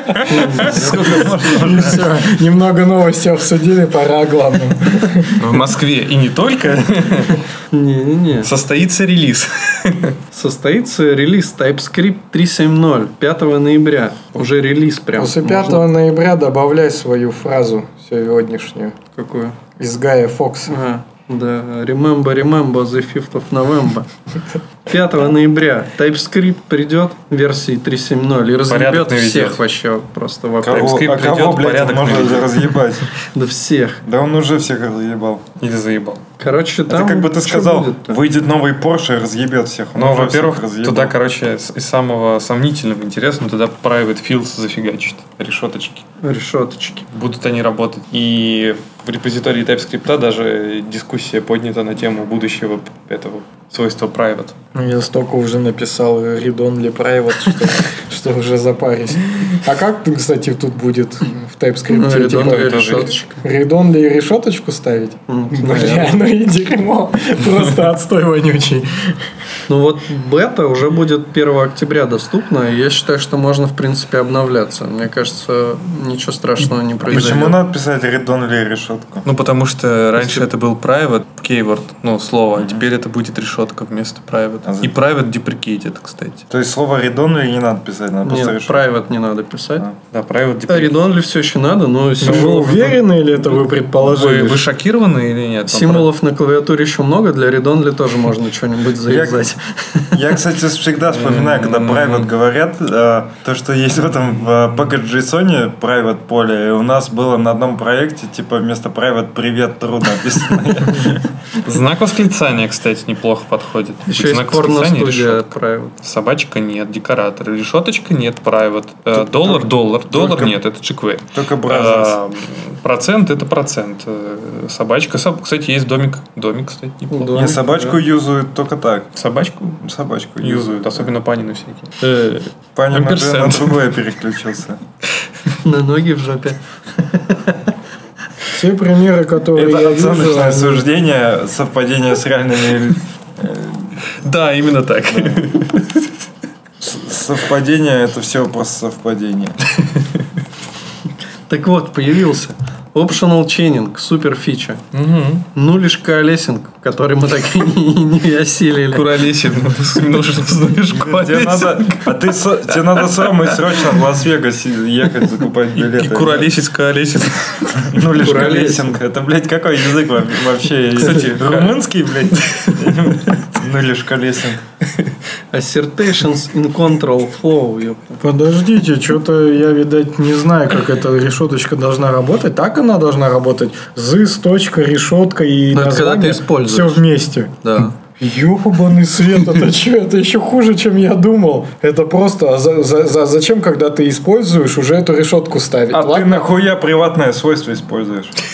Сколько можно уже? Все, немного новости обсудили, пора о главном. В Москве и не только Не-не-не. состоится релиз. Состоится релиз TypeScript 3.7.0 5 ноября. Уже релиз прям. После Можно 5 ноября добавляй свою фразу сегодняшнюю Какую? из Гая Фокса. А, да, remember, remember the 5th of November. 5 ноября TypeScript придет версии 3.7.0 и разъебет Порядок наведет. всех вообще просто во Кого, TypeScript а кого, придет, блядь, порядок можно наведет. разъебать? Да всех. Да он уже всех разъебал. Или заебал. Короче, там... Это как бы ты чё сказал, будет-то? выйдет новый Porsche и разъебет всех. Он Ну, уже во-первых, всех разъебал. туда, короче, с- из самого сомнительного интересного, туда Private Fields зафигачит решеточки. Решеточки. Будут они работать. И в репозитории TypeScript даже дискуссия поднята на тему будущего этого свойства Private. Ну, Я столько уже написал Ридон ли Private, что, что уже запарись. А как, ты, кстати, тут будет в Ну, TypeScript? редон тоже- решеточка. Ридон ли решеточку ставить? Ну, Бля, ну и дерьмо. Просто отстой вонючий. Ну вот бета уже будет 1 октября доступна, и я считаю, что можно, в принципе, обновляться. Мне кажется, ничего страшного не произойдет. Почему надо писать редон или решетку? Ну, потому что раньше это был private, keyword, ну, слово, а теперь это будет решетка вместо А private. за- И private deprecated, кстати. То есть слово редонли не надо писать, надо Нет, просто решить. private не надо писать. А. Да, private А deprecated. Редон ли все еще надо, но Вы символов, уверены или это вы предположили? Вы, вы шокированы или нет? Ну, Там символов на клавиатуре еще много, для Редон ли тоже можно что-нибудь завязать. Я, кстати, всегда вспоминаю, когда private говорят, э, то, что есть в этом в э, Package.json private поле, и у нас было на одном проекте, типа, вместо private привет тру написано. про- Знак восклицания, кстати, неплохо подходит. Еще Будь есть знак восклицания, порно-студия решетка. private. Собачка нет, декоратор. Решеточка нет, private. Э, доллар, доллар, доллар нет, это чеквей. Только бразерс. А, Процент это процент. Э, Собачка. соб- Кстати, есть домик. Домик, кстати, неплохо. Да. Не, собачку юзают только так. Собачку Собачку юзают, юзают. особенно панины всякие. Паня на Ampersand. на другое переключился. На ноги в жопе. Все примеры, которые я Это вижу, а оценочное они- суждение, совпадение с реальными... Да, именно так. с- Совпадение, это все просто совпадение. Так вот, появился optional chaining, супер фича. Мгм. Ну лишь колесинг, который мы так и не не осилили. Куролесин. Немножко знаешь, Тебе куролесин. надо, а ты, со- тебе надо самый срочно в Лас-Вегас ехать закупать билеты. И куролесить, куролесить. Ну, лишь Куролесин. колесинг. Это, блядь, какой язык во- вообще? Кстати, румынский, блядь? Ну, лишь колесинг. Assertations in control flow. ёпта. Подождите, что-то я, видать, не знаю, как эта решеточка должна работать. Так она должна работать. Зыс, точка, решетка и Ну, это когда ты все используешь. вместе. Да. Ёбаный свет, это что? Это еще хуже, чем я думал. Это просто... а за- за- за- Зачем, когда ты используешь, уже эту решетку ставить? А ты Ладно? нахуя приватное свойство используешь?